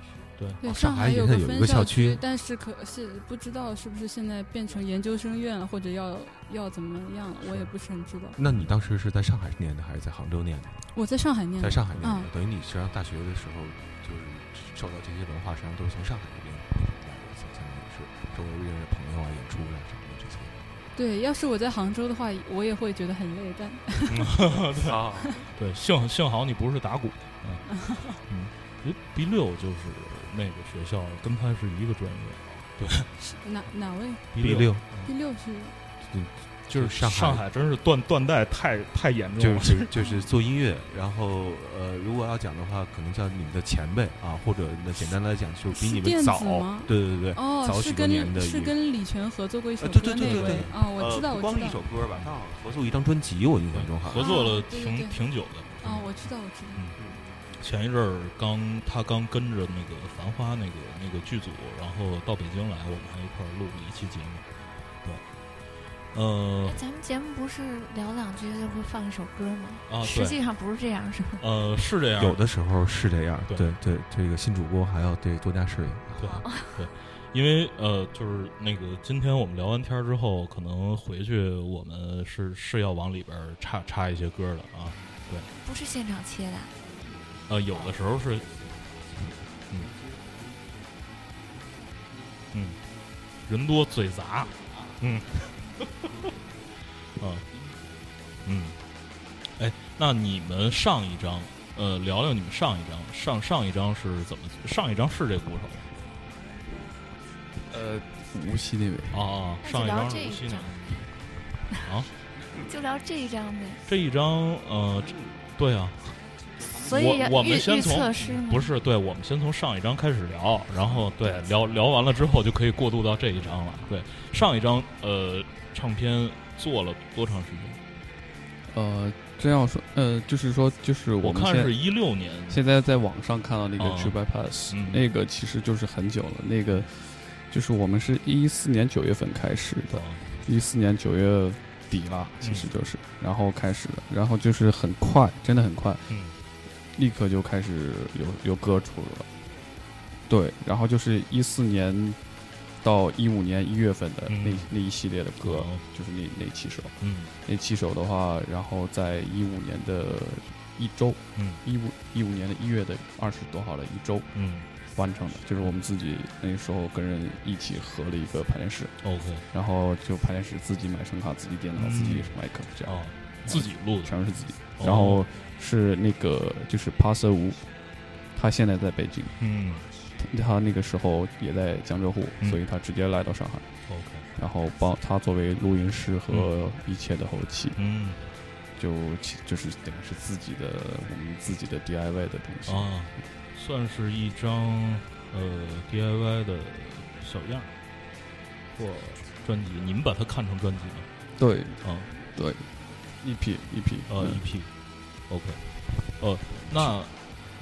对，对，哦上上海有也是有一分个校校区但是可是不知道是不是现在变成研究生院了，或者要要怎么样了，我也不是很知道。那你当时是在上海念的还是在杭州念的？我在上海念在的，上海念嗯的，等于你实际上大学的时候就是受到这些文化，实际上都是从上海那边来的，相当于是周围认识朋友啊、演出啊什么的这些。对，要是我在杭州的话，我也会觉得很累，但对啊，对，幸幸好你不是打鼓， 嗯嗯诶，B 六就是那个学校跟他是一个专业是哪哪位 B 六六第六是就是上海上海真是断断代太太严重就了，是就是做音乐，然后呃，如果要讲的话，可能叫你们的前辈啊，或者那简单来讲，就是比是你电们子早吗。对对对，哦早，是许多年跟的是一个跟李泉合作过一首啊对对歌那对对位对啊，我知道呃不我光知是道一首歌吧，刚好合作一张专辑，我印象中哈合作了啊对对挺对挺久的。啊，我知道我知道，前一阵儿刚他刚跟着那个《繁花》那个那个剧组，然后到北京来，我们还一块儿录了一期节目。对，呃咱们节目不是聊两句就会放一首歌吗？啊，实对，际上不是这样，是吧？呃，是这样，有的时候是这样，对对对，这个新主播还要对多加适应。对哦对，因为呃，就是那个今天我们聊完天儿之后，可能回去我们是是要往里边儿插插一些歌的啊。不是现场切的，呃，有的时候是，嗯嗯，人多嘴杂，嗯， 啊，嗯，哎，那你们上一张，呃，聊聊你们上一张，上上一张是怎么？上一张是这鼓手吗呃，无锡那位，哦，哦上一张是无锡那个。就聊这一张呗。这一张，呃，这对啊，所以我我们预先预从测是吗？不是，对，我们先从上一章开始聊，然后对聊聊完了之后，就可以过渡到这一章了。对，上一章呃，唱片做了多长时间？呃，真要说，呃，就是说，就是我们看现是一六年，现在在网上看到那个啊 True Bypass，、嗯那个其实就是很久了，那个就是我们是一四年九月份开始的，一四年九月底了，其实就是，然后开始的，然后就是很快，真的很快，嗯立刻就开始有有歌出了，对，然后就是一四年到一五年一月份的那、嗯那一系列的歌，哦就是那那七首，嗯那七首的话，然后在一五年的一周，嗯一五一五年的一月的二十多号的一周嗯完成的，就是我们自己那时候跟人一起合了一个排练室， ，OK，然后就排练室自己买声卡、自己电脑、嗯自己麦克这样，哦，自己录的，全是自己。哦然后是那个就是帕瑟吴，他现在在北京，嗯他那个时候也在江浙沪，嗯所以他直接来到上海， ，OK，然后帮他作为录音师和一切的后期，嗯就其就是等于是自己的我们自己的 DIY 的东西。啊，算是一张呃 DIY 的小样儿或专辑，你们把它看成专辑吗？对啊。对，EP EP 呃嗯，EP，OK，呃，那